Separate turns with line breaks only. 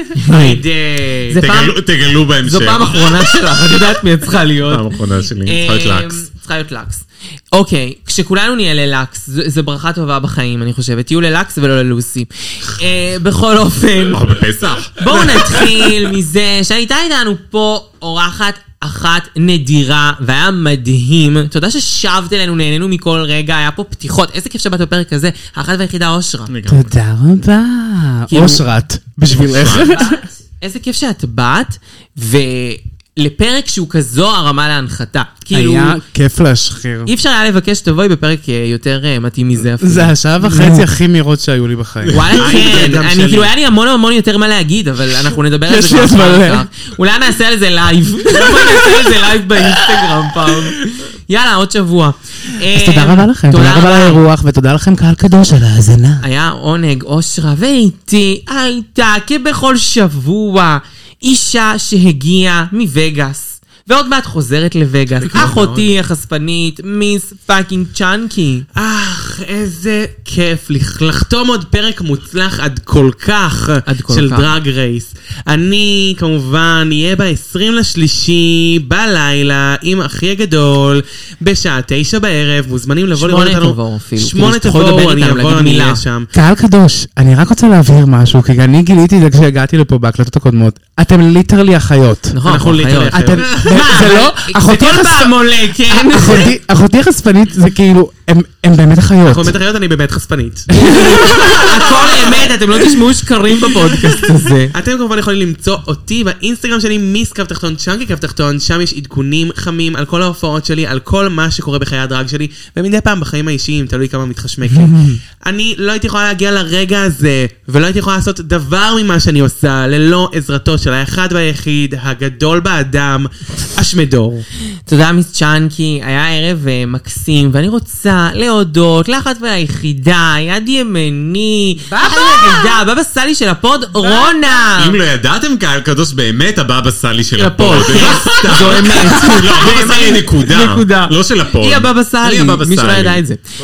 זה פעם-
תגלו- תגלו בהמשך.
זו פעם אחרונה שלך, את יודעת מי את צריכה להיות.
פעם אחרונה שלי, אני צריכה
אה,
להיות לקס.
צריכה להיות לקס. אוקיי, כשכולנו נהיה ללקס, זו זו ברכה טובה בחיים, אני חושבת. תהיו ללקס ולא ללוסי. אה, בכל אופן,
אה, בפסח.
בואו נתחיל מזה שהייתה איתנו פה אורחת אחת נדירה, והיה מדהים. תודה ששבת אלינו, נהנינו מכל רגע, היה פה פתיחות. איזה כיף שבאת בפרק הזה, האחת והיחידה אושרה.
לגמרי.
תודה רבה.
כאילו-
אושרת, בשבילך.
איזה כיף שאת באת, ולפרק שהוא כזו הרמה להנחתה. כאילו,
היה כיף להשחיר.
אי אפשר היה לבקש שתבואי בפרק אה, יותר אה, מתאים מזה אפילו.
אוקיי. זה השעה וחצי הכי מהירות שהיו לי בחיים.
וואלה כן,
גם
אני
שלי.
כאילו היה לי המון המון יותר מה להגיד, אבל אנחנו נדבר על זה
יש לי עוד
אחר
מלא.
כך. אולי נעשה על זה לייב. אולי נעשה על זה לייב באינסטגרם פעם. יאללה, עוד שבוע. אה,
אז תודה רבה לכם, תודה רבה על האירוח, ותודה לכם קהל קדוש על ההאזנה.
היה עונג, אושרה, ואיתי הייתה, כבכל שבוע, אישה שהגיעה מווגאס. ועוד מעט חוזרת לווגאס. אחותי החשפנית, מיס פאקינג צ'אנקי.
אך, איזה כיף לכ- לחתום עוד פרק מוצלח עד כל כך
עד כל
של
כך.
דרג רייס. אני כמובן אהיה ב-20 לשלישי בלילה עם אחי הגדול בשעה תשע בערב, מוזמנים לבוא לראות
שמונה
אותנו.
תבואו אפילו,
שמונה
כאילו, שתוכל
תבואו,
לדבר
אני
איתנו,
אבוא,
להגיד
אני
מילה.
אהיה שם.
קהל קדוש, אני רק רוצה להבהיר משהו, כי אני גיליתי את זה כשהגעתי לפה בהקלטות הקודמות. אתם ליטרלי אחיות.
נכון,
אנחנו
אחיות.
ליטרלי אחיות.
אתם, זה לא,
זה
אחותי
כל
החס-
פעם עולה, כן?
אחותי- אחותי החשפנית זה כאילו,
הם- הם באמת אחיות.
אנחנו באמת אחיות, אני באמת חשפנית.
הכל אמת, אתם לא תשמעו שקרים בפודקאסט הזה.
אתם כמובן יכולים למצוא אותי באינסטגרם שלי, מיס קו תחתון, צ'אנקי קו תחתון, שם יש עדכונים חמים על כל ההופעות שלי, על כל מה שקורה בחיי הדרג שלי, ומדי פעם בחיים האישיים, תלוי כמה מתחשמק לי. אני לא הייתי יכולה להגיע לרגע הזה, ולא הייתי יכולה לעשות דבר ממה שאני עושה, ללא עזרתו של האחד והיחיד, הגדול באדם, אשמדור.
תודה מיס צ'אנקי, היה ערב אה, מקסים, ואני רוצה להודות לאחת וליחידה, יד ימיני, בבא! היחידה, בבא סאלי של הפוד, רונה!
אם לא ידעתם, קהל קדוש באמת הבבא סאלי של הפוד.
זו אמת.
לא, הבבא סאלי נקודה.
נקודה.
לא של הפוד.
היא הבבא סאלי,
אני הבבא
מישהו לא
סאלי.
ידע את זה.